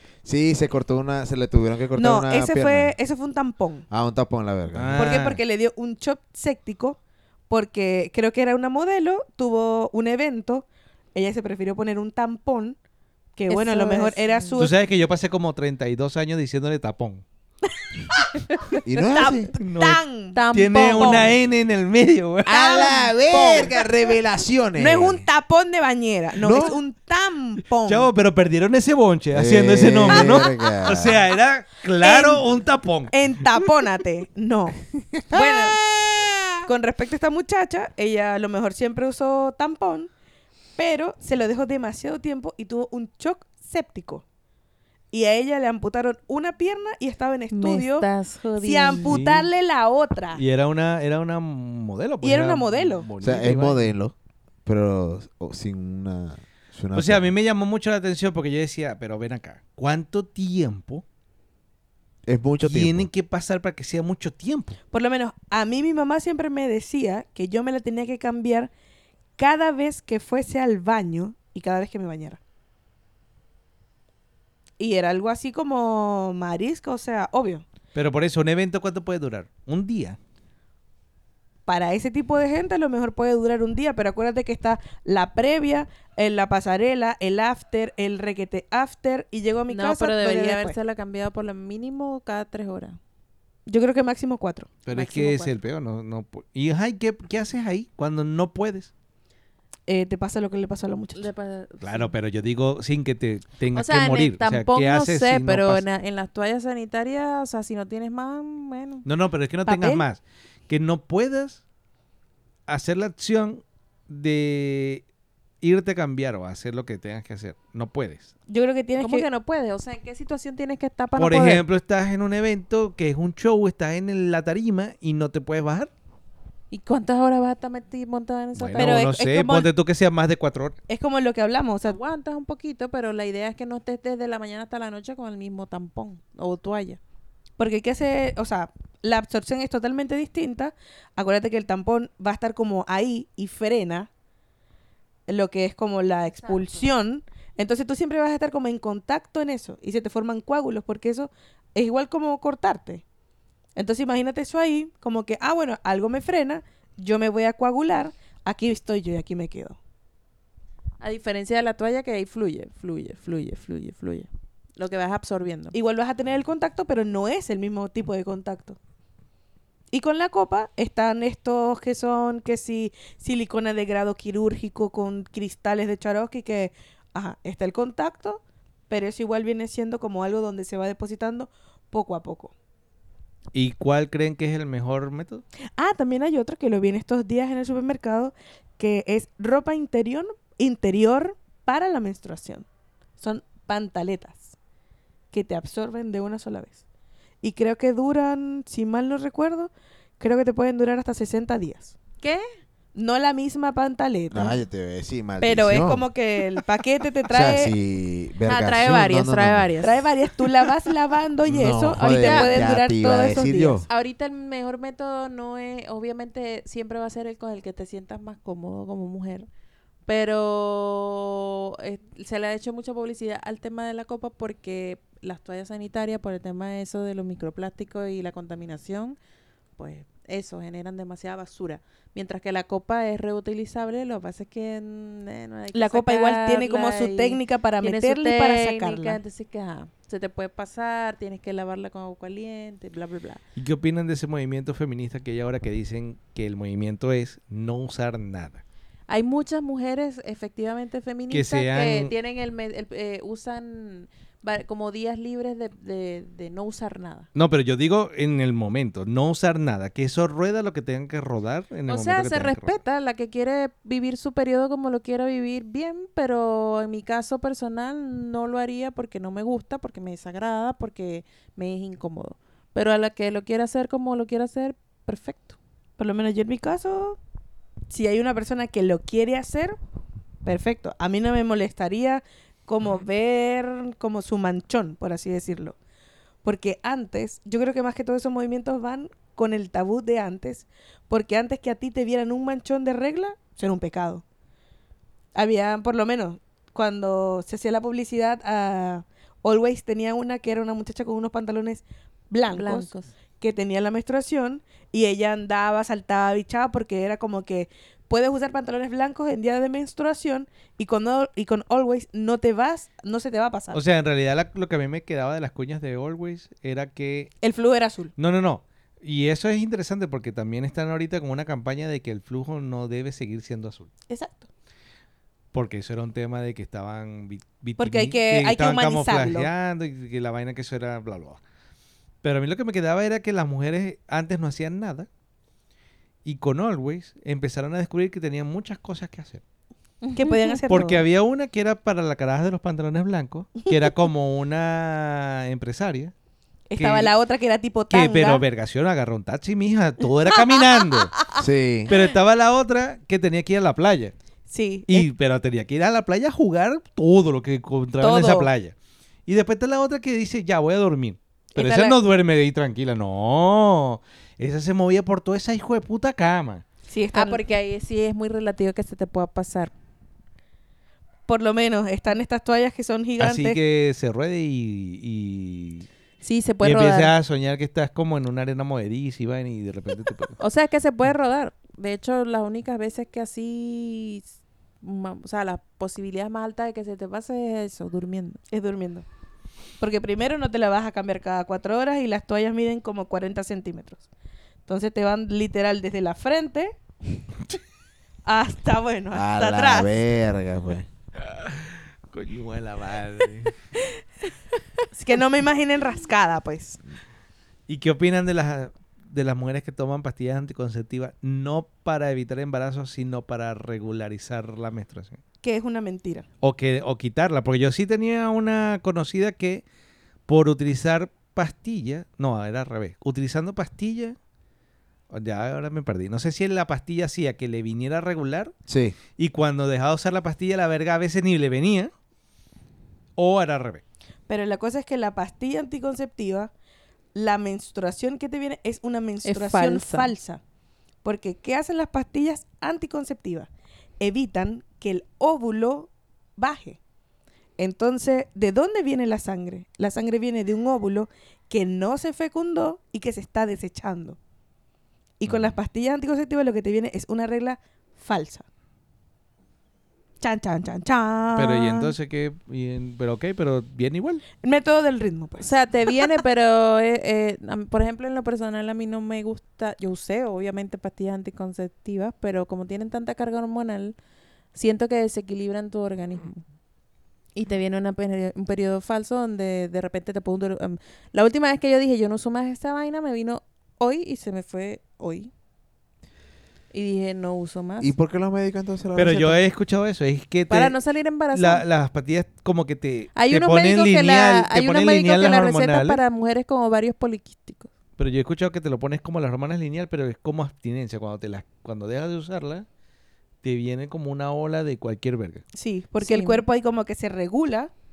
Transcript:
Sí, se cortó una, se le tuvieron que cortar no, una ese pierna. fue, eso fue un tampón. Ah, un tapón, la verga. ¿Por qué? Ah. Porque le dio un shock séptico, porque creo que era una modelo, tuvo un evento, ella se prefirió poner un tampón, que bueno, a Eso lo mejor es- era su... Tú sabes que yo pasé como 32 años diciéndole tapón. Y no es así. No, tan, Tampón. tiene una N en el medio, güey. ¡A la verga! ¡Revelaciones! No es un tapón de bañera, no, No. es un tampón. Chavo, pero perdieron ese bonche haciendo ese nombre, ¿no? Verga. O sea, era claro un tapón. Entapónate. No. Bueno, con respecto a esta muchacha, ella a lo mejor siempre usó tampón, pero se lo dejó demasiado tiempo y tuvo un shock séptico. Y a ella le amputaron una pierna y estaba en estudio estás si amputarle la otra. Y era una, era una modelo. pues, Y era una modelo. O bonita sea, y es vaina. modelo, pero o- sin una... sin una O sea, a mí me llamó mucho la atención porque yo decía, pero ven acá, ¿cuánto tiempo Es mucho tienen tiempo. que pasar para que sea mucho tiempo? Por lo menos a mí mi mamá siempre me decía que yo me la tenía que cambiar cada vez que fuese al baño y cada vez que me bañara. Y era algo así como marisco, o sea, obvio. Pero por eso, ¿un evento cuánto puede durar? Un día. Para ese tipo de gente a lo mejor puede durar un día, pero acuérdate que está la previa, eh, la pasarela, el after, el requete after y llego a mi No, casa. pero dos días debería después. habérsela cambiado por lo mínimo cada tres horas. Yo creo que máximo cuatro. Pero es Máximo que ese es cuatro. el peor. No, no pu- y ay, ¿qué, qué haces ahí cuando no puedes? Eh, te pasa lo que le pasó a la muchacha. Claro, pero yo digo sin que te O tengas sea, que morir. en el tampón o sea, ¿qué no haces sé, si no pero pasa? en, la- en las toallas sanitarias, o sea, si no tienes más, bueno. No, no, pero es que no tengas Papel. más. Que no puedas hacer la acción de irte a cambiar o hacer lo que tengas que hacer. No puedes. Yo creo que tienes ¿Cómo que... que... no puedes? O sea, ¿en qué situación tienes que estar para Por no poder? ejemplo, estás en un evento que es un show, estás en el- la tarima y no te puedes bajar. ¿Y cuántas horas vas a estar metida y montada en esa Bueno, Pero toalla? es- no es sé, como- ponte tú que sea más de cuatro horas. Es como lo que hablamos, o sea, Aguantas un poquito, pero la idea es que no estés desde la mañana hasta la noche con el mismo tampón o toalla. Porque hay que hacer, o sea, la absorción es totalmente distinta. Acuérdate que el tampón va a estar como ahí y frena lo que es como la expulsión. Entonces tú siempre vas a estar como en contacto en eso y se te forman coágulos porque eso es igual como cortarte. Entonces imagínate eso ahí, como que, ah, bueno, algo me frena, yo me voy a coagular, aquí estoy yo y aquí me quedo. A diferencia de la toalla que ahí fluye, fluye, fluye, fluye, fluye. Lo que vas absorbiendo. Igual vas a tener el contacto, pero no es el mismo tipo de contacto. Y con la copa están estos que son, que si silicona de grado quirúrgico con cristales de Swarovski, que, ajá, está el contacto, pero eso igual viene siendo como algo donde se va depositando poco a poco. ¿Y cuál creen que es el mejor método? Ah, también hay otro que lo vi en estos días en el supermercado, que es ropa interior, interior para la menstruación. Son pantaletas que te absorben de una sola vez. Y creo que duran, si mal no recuerdo, creo que te pueden durar hasta 60 días. ¿Qué? No la misma pantaleta, Ah, yo te voy a decir, pero es maldición. como que el paquete te O sea, trae, si- Ah, vergación, trae no, varias, no, no, trae no. varias. trae varias, tú la vas lavando y No, eso, joder, ahorita pueden ya durar te iba a todos esos decir días. yo. Ahorita el mejor método no es, obviamente siempre va a ser el con el que te sientas más cómodo como mujer, pero eh, se le ha hecho mucha publicidad al tema de la copa porque las toallas sanitarias, por el tema de eso de los microplásticos y la contaminación, pues eso, generan demasiada basura. Mientras que la copa es reutilizable, lo que pasa es que... mm, eh, no hay que La copa igual tiene como sacarla su y- técnica para tiene su meterla y para técnica, sacarla. Entonces, que, ajá, se te puede pasar, tienes que lavarla con agua caliente, bla, bla, bla. ¿Y qué opinan de ese movimiento feminista que hay ahora que dicen que el movimiento es no usar nada? Hay muchas mujeres efectivamente feministas que, sean- tienen el, me- el- eh, usan va- como días libres de, de- de no usar nada. No, pero yo digo en el momento, no usar nada, que eso rueda lo que tengan que rodar en el O momento sea, que se tengan que rodar. respeta la que quiere vivir su periodo como lo quiera vivir bien, pero en mi caso personal no lo haría porque no me gusta, porque me desagrada, porque me es incómodo. Pero a la que lo quiera hacer como lo quiera hacer, perfecto. Por lo menos yo en mi caso, si hay una persona que lo quiere hacer, perfecto. A mí no me molestaría como ver como su manchón, por así decirlo. Porque antes, yo creo que más que todos esos movimientos van con el tabú de antes, porque antes que a ti te vieran un manchón de regla, eso era un pecado. Había, por lo menos, cuando se hacía la publicidad, a Always tenía una que era una muchacha con unos pantalones blancos Blancos. que tenía la menstruación y ella andaba, saltaba, bichaba porque era como que puedes usar pantalones blancos en día de menstruación y con, Al- y con Always no te vas, no se te va a pasar. O sea, en realidad la- lo que a mí me quedaba de las cuñas de Always era que... el flujo era azul. No, no, no. Y eso es interesante porque también están ahorita con una campaña de que el flujo no debe seguir siendo azul. Exacto. Porque eso era un tema de que estaban vi- vitimi- Porque hay que- hay que estaban humanizarlo. camuflajeando y que la vaina que eso era bla bla. bla. Pero a mí lo que me quedaba era que las mujeres antes no hacían nada y con Always empezaron a descubrir que tenían muchas cosas que hacer. Que podían hacer Porque todo. había una que era para la caraja de los pantalones blancos, que era como una empresaria. Estaba que- la otra que era tipo Que, tanga. pero vergación, agarró un taxi, mija, todo era caminando. Sí. Pero estaba la otra que tenía que ir a la playa. sí. Y, pero tenía que ir a la playa a jugar todo lo que encontraba en esa Todo. playa. Y después está la otra que dice, ya voy a dormir. Pero Está esa la- no duerme de ahí tranquila, no. Esa se movía por toda esa hijo de puta cama. sí, Ah, están- porque ahí sí es muy relativo que se te pueda pasar. por lo menos están estas toallas que son gigantes. Así que se ruede y, y, Sí, se y puede empiezas rodar. a soñar que estás como en una arena movediza y vaina, y de repente te... pe- O sea, es que se puede rodar. De hecho, las únicas veces que así... ma- O sea, las posibilidades más altas de que se te pase es eso, durmiendo. Es durmiendo. Porque primero no te la vas a cambiar cada cuatro horas y las toallas miden como 40 centímetros. Entonces te van literal desde la frente hasta, bueno, A hasta la atrás. verga, pues. Coño de la madre. Así que no me imaginen rascada, pues. ¿Y qué opinan de las de las mujeres que toman pastillas anticonceptivas no para evitar embarazos, sino para regularizar la menstruación? Que es una mentira. O que o quitarla, porque yo sí tenía una conocida que por utilizar pastilla, no, era al revés, utilizando pastilla ya ahora me perdí. No sé si la pastilla hacía que le viniera regular Sí. y cuando dejaba de usar la pastilla la verga a veces ni le venía o era al revés. Pero la cosa es que la pastilla anticonceptiva, la menstruación que te viene es una menstruación falsa. falsa. Porque ¿qué hacen las pastillas anticonceptivas? Evitan que el óvulo baje. Entonces, ¿de dónde viene la sangre? La sangre viene de un óvulo que no se fecundó y que se está desechando. Y Mm. con las pastillas anticonceptivas lo que te viene es una regla falsa. Chan, chan, chan, chan. Pero y entonces qué Y en- pero ok, pero bien igual. El método del ritmo, O pues. sea, te viene, pero eh, eh, a mí- por ejemplo, en lo personal a mí no me gusta, yo usé obviamente pastillas anticonceptivas, pero como tienen tanta carga hormonal, siento que desequilibran tu organismo. Y te viene una peri- un periodo falso donde de repente te puede... un dolor- em, La última vez que yo dije, yo no uso más esta vaina, me vino hoy y se me fue hoy. Y dije, no uso más. ¿Y por qué los médicos entonces la Pero yo recetan? he escuchado eso, es que te- pues, Para no salir la- embarazada. las pastillas como que te, hay te unos ponen médicos que lineal, la, te hay unos ponen médicos lineal que las la recetan hormonales, para mujeres con ovarios poliquísticos. pero yo he escuchado que te lo pones como las hormonas lineal, pero es como abstinencia, cuando te las cuando dejas de usarla te viene como una ola de cualquier verga. Sí, porque Sí. el cuerpo ahí como que se regula,